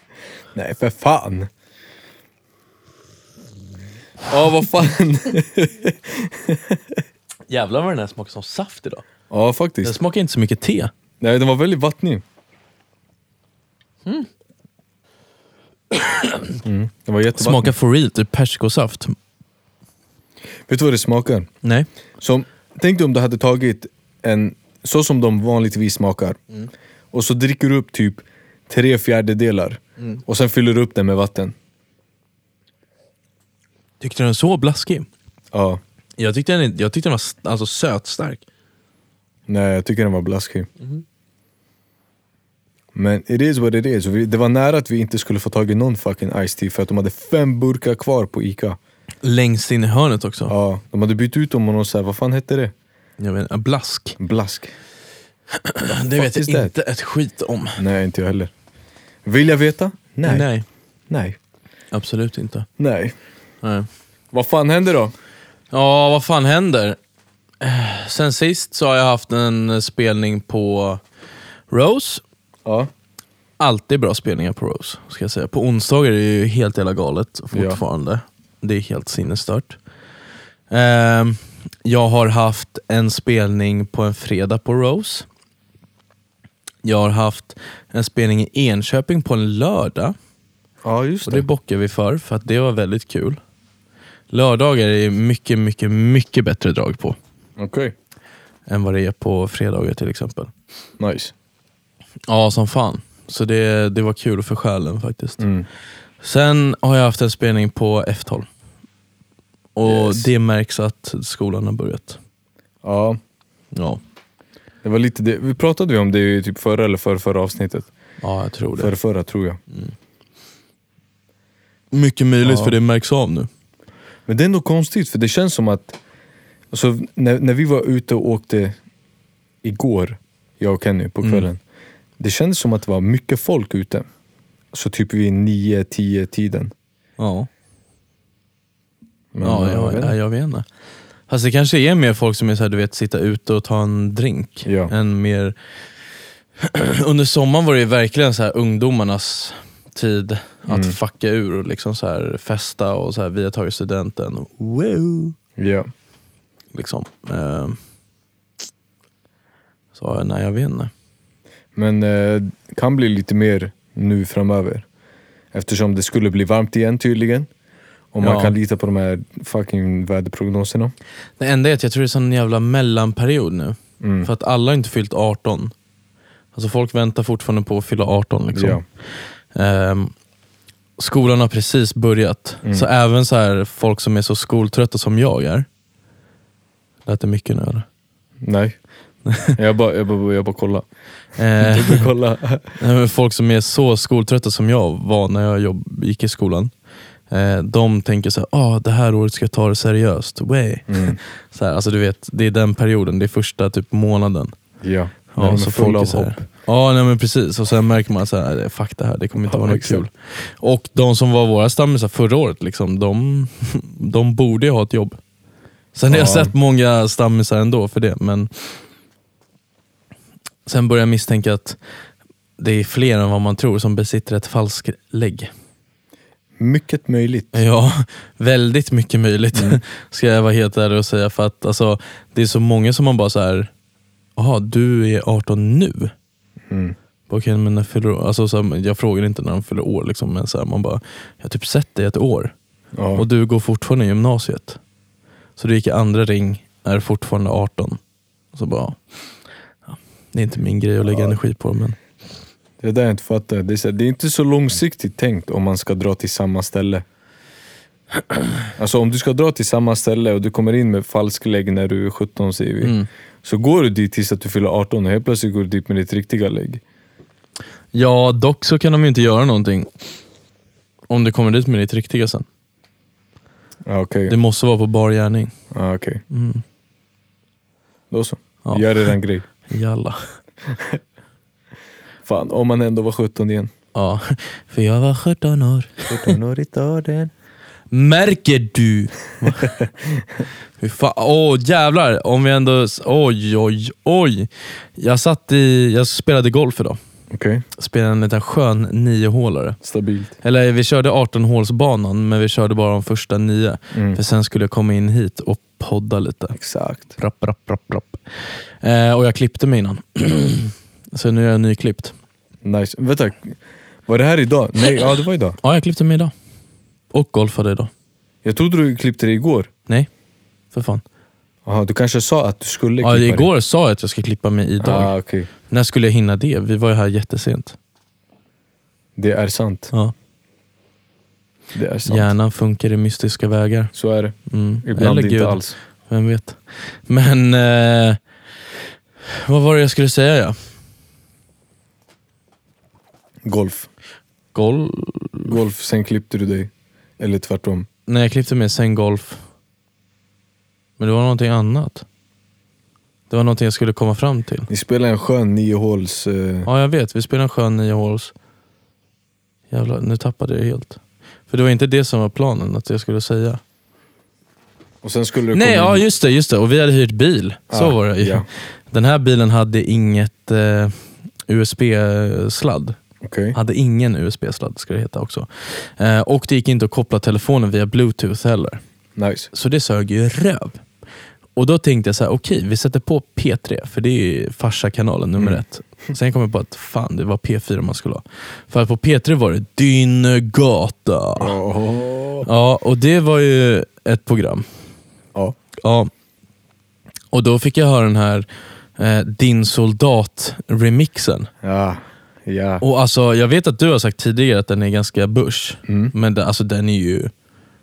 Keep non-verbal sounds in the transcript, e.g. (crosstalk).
Nej, för fan! Ja, vad fan! (laughs) Jävlar vad den här smakar som saft idag. Ja, Den faktiskt. smakar inte så mycket te. Nej, den var väldigt vattnig. Mm. Mm, Den var jättevattnig. Smakar for real typ persikosaft. Vet du vad det smakar? Nej. Som, tänk dig om du hade tagit en, så som de vanligtvis smakar, och så dricker du upp typ tre fjärdedelar, och sen fyller du upp den med vatten. Tyckte den så blaskig? Ja, Jag tyckte den, jag tyckte den var s- alltså, sötstark. nej jag tycker den var blaskig. Men it is what it is. Vi, det var nära att vi inte skulle få tag i någon fucking Ice Tea för att de hade fem burkar kvar på Ica. Längst in i hörnet också. Ja, de hade bytt ut dem och någon så här, vad fan hette det? Jag vet, en blask. Blask. Det vet is jag that? inte ett skit om. Nej, inte jag heller. Vill jag veta? Nej. Nej. Nej, Nej. absolut inte. Nej. Vad fan händer då? Ja, vad fan händer? Eh, Sen sist så har jag haft en eh, spelning på Rose. Ja. Alltid bra spelningar på Rose, ska jag säga. På onsdagar är det ju helt jävla galet fortfarande. Det är helt sinnesstört. Ehm, jag har haft en spelning på en fredag på Rose. Jag har haft en spelning i Enköping på en lördag. Ja, just Och det det. bockar vi för, för att det var väldigt kul. Lördagar är mycket, mycket, mycket bättre drag på Okej. än vad det är på fredagar till exempel. Nice. Ja, som fan. Så det, det var kul för själen faktiskt. Mm. Sen har jag haft en spelning på F12. Och Yes. det märks att skolan har börjat. Ja, Ja, det var lite det. Vi pratade ju om det i typ förra eller förra, förra avsnittet. ja jag tror det. Förra, förra tror jag. Mycket möjligt Ja. för det märks av nu. Men det är ändå konstigt för det känns som att alltså, när, när vi var ute och åkte igår, jag och Kenny, på kvällen. Det kändes som att det var mycket folk ute. Så typ vid 9-10 tiden. Ja, Men, ja, eh, jag, vet ja, jag vet inte. Fast det kanske är mer folk som är så här, du vet, sitta ute och ta en drink. Ja. Än mer... (clears throat) Under sommaren var det ju verkligen så här ungdomarnas tid att fucka ur och liksom så här festa och så här, vi har tagit studenten. Wow! Ja. Liksom. Eh, Så nej, jag vet inte. Men eh, kan bli lite mer nu framöver. Eftersom det skulle bli varmt igen tydligen. Om man Ja. kan lita på de här fucking väderprognoserna. Det enda är att jag tror det är sån jävla mellanperiod nu. Mm. För att alla har inte fyllt 18. Alltså folk väntar fortfarande på att fylla 18. Liksom. Ja. Ehm, skolan har precis börjat. Mm. Så även så här, folk som är så skoltrötta som jag är. Lät det mycket nu (laughs) eller? (laughs) Nej. jag bara, jag bara, jag bara kolla. Ehm, Jag bara kolla. Nej, men folk som är så skoltrötta som jag var när jag jobb, gick i skolan. Eh, de tänker så här, ah, det här året ska jag ta det seriöst. Way. (laughs) Så här, alltså du vet, det är den perioden, det är första typ månaden. ja. Ja, Nej, men så full folk av är så här- hopp. Ja, nej, men precis. Och sen märker man så här, fuck det här, det kommer inte Ja, vara något exakt. kul. Och de som var våra stammisar förra året, liksom, de, (laughs) de borde ju ha ett jobb. Sen har jag Ja. sett många stammisar ändå för det, men sen börjar jag misstänka att det är fler än vad man tror som besitter ett falsklägg. Mycket möjligt. (laughs) Ja, väldigt mycket möjligt (laughs) ska jag vara helt ärlig och säga. För att alltså, det är så många som man bara så här, jaha du är 18 nu? Mm. Bara, Okej, men när fyller du år?" alltså, så här, jag frågar inte när de fyller år, liksom, men så här, man bara, jag har typ sett dig ett år Ja. och du går fortfarande i gymnasiet. Så du gick i andra ring, är fortfarande 18. Så bara, ja, det är inte min grej att lägga energi på. Men, Det där jag inte fattar. Det är, så här, det är inte så långsiktigt tänkt om man ska dra till samma ställe. Alltså om du ska dra till samma ställe och du kommer in med falsk lägg när du är 17 säger vi. Mm. Så går du dit tills att du fyller 18 och helt plötsligt går du dit med ditt riktiga lägg. ja, dock så kan de ju inte göra någonting om du kommer dit med ditt riktiga sen. Ja, Okej, Det måste vara på bar gärning. ja, okej. Mm. då så. Ja. Gör er en grej. Jalla. Fan, om man ändå var 17 igen. Ja, för jag var 17 år. 17 år i staden. Märker du? Hur fan, åh jävlar, om vi ändå... Oj, oj, oj. Jag satt i... Jag spelade golf idag. Okej, Spelade en liten skön niohålare. stabilt. Eller vi körde 18-hålsbanan, men vi körde bara de första nio. För sen skulle jag komma in hit och podda lite. Exakt. Rapp, rapp, rapp, rapp. Eh, och jag klippte mig innan. (clears throat) Så nu är jag nyklippt. Nice. Vänta, var det här idag? Nej, ja det var idag. Ja, jag klippte mig idag. Och golfade idag. Jag trodde du klippte det igår. Nej, för fan. Jaha, du kanske sa att du skulle Ja, klippa det? igår sa jag att jag ska klippa mig idag. Ah, okej. När skulle jag hinna det? Vi var ju här jättesent. Det är sant. Ja. Det är sant. Hjärnan funkar i mystiska vägar. Så är det. Mm. Ibland inte alls. Vem vet. Men eh, vad var det jag skulle säga? Ja? Golf. Golf? Golf, sen klippte du dig. Eller tvärtom. Nej, jag klippte mig sen golf. Men det var någonting annat. Det var någonting jag skulle komma fram till. Ni spelar en skön niohåls... Eh, Ja, jag vet. Vi spelade en skön nio håls. Jävlar, nu tappade jag helt. För det var inte det som var planen, att jag skulle säga. och sen skulle du Nej, komma ja in. just det, just det. Och vi hade hyrt bil. Så Ah, var det ju. ja. Den här bilen hade inget eh, USB-sladd. Okej. Hade ingen USB-sladd ska det heta också. Eh, och det gick inte att koppla telefonen via bluetooth heller. Nice. Så det sög ju röv. Och då tänkte jag så här, okej vi sätter på P3, för det är ju farsakanalen nummer ett. Sen kom jag på att fan det var P4 man skulle ha. För att på P3 var det Dyngata. Åh. Ja, och det var ju ett program. Ja. Ja. Och då fick jag höra den här eh, Din soldat-remixen. Ja. Ja. Och alltså, jag vet att du har sagt tidigare att den är ganska bush, men det, alltså, den är ju